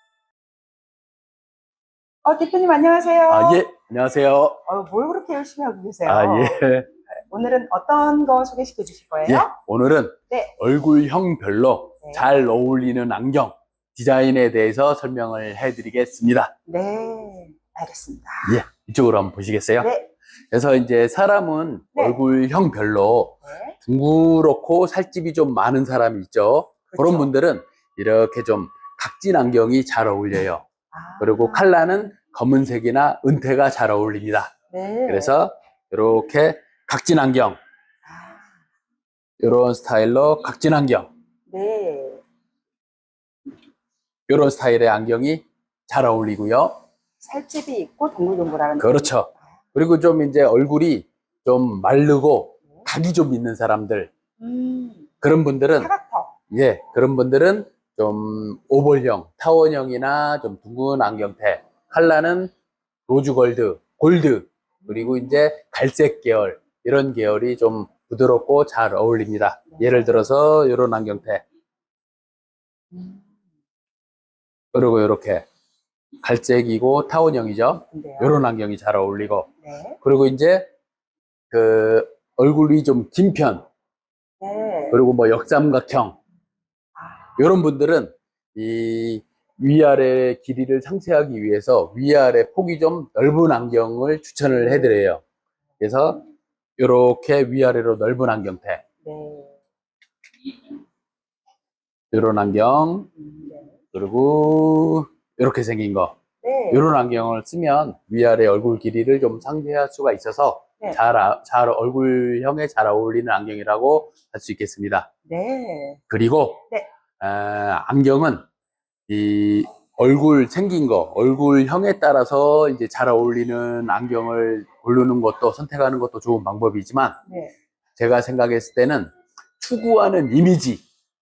어, 대표님 안녕하세요. 아, 예. 안녕하세요. 어, 뭘 그렇게 열심히 하고 계세요? 아, 예. 오늘은 어떤 거 소개시켜 주실 거예요? 예. 오늘은 네. 얼굴형별로 네. 잘 어울리는 안경 디자인에 대해서 설명을 해드리겠습니다. 네, 알겠습니다. 예. 이쪽으로 한번 보시겠어요? 네. 그래서 이제 사람은 네. 얼굴형별로 네. 둥그렇고 살집이 좀 많은 사람이 있죠. 그런 그렇죠. 분들은 이렇게 좀 각진 안경이 잘 어울려요. 아, 그리고 칼라는 검은색이나 은퇴가 잘 어울립니다. 네. 그래서 이렇게 각진 안경, 아, 이런 스타일로 각진 안경, 네. 이런 스타일의 안경이 잘 어울리고요. 살집이 있고 동글동글한. 그렇죠. 그리고 좀 이제 얼굴이 좀 마르고 각이 좀 있는 사람들, 음, 그런 분들은 사각턱. 예, 그런 분들은 좀 오벌형, 타원형이나 좀 둥근 안경테, 칼라는 로즈 골드, 골드, 그리고 이제 갈색 계열, 이런 계열이 좀 부드럽고 잘 어울립니다. 예를 들어서 이런 안경테, 음, 그리고 이렇게 갈색이고 타원형이죠. 근데요. 이런 안경이 잘 어울리고, 네. 그리고 이제 그 얼굴이 좀 긴 편, 네. 그리고 뭐 역삼각형, 아, 이런 분들은 이 위아래 길이를 상쇄하기 위해서 위아래 폭이 좀 넓은 안경을 추천을 해드려요. 그래서 이렇게 위아래로 넓은 안경테, 네. 이런 안경, 음, 네. 그리고 이렇게 생긴 거, 네. 이런 안경을 쓰면 위아래 얼굴 길이를 좀 상쇄할 수가 있어서 네. 잘, 아- 잘 얼굴형에 잘 어울리는 안경이라고 할 수 있겠습니다. 네. 그리고 네. 아, 안경은 이 얼굴 생긴 거, 얼굴형에 따라서 이제 잘 어울리는 안경을 고르는 것도 선택하는 것도 좋은 방법이지만 네. 제가 생각했을 때는 추구하는 이미지,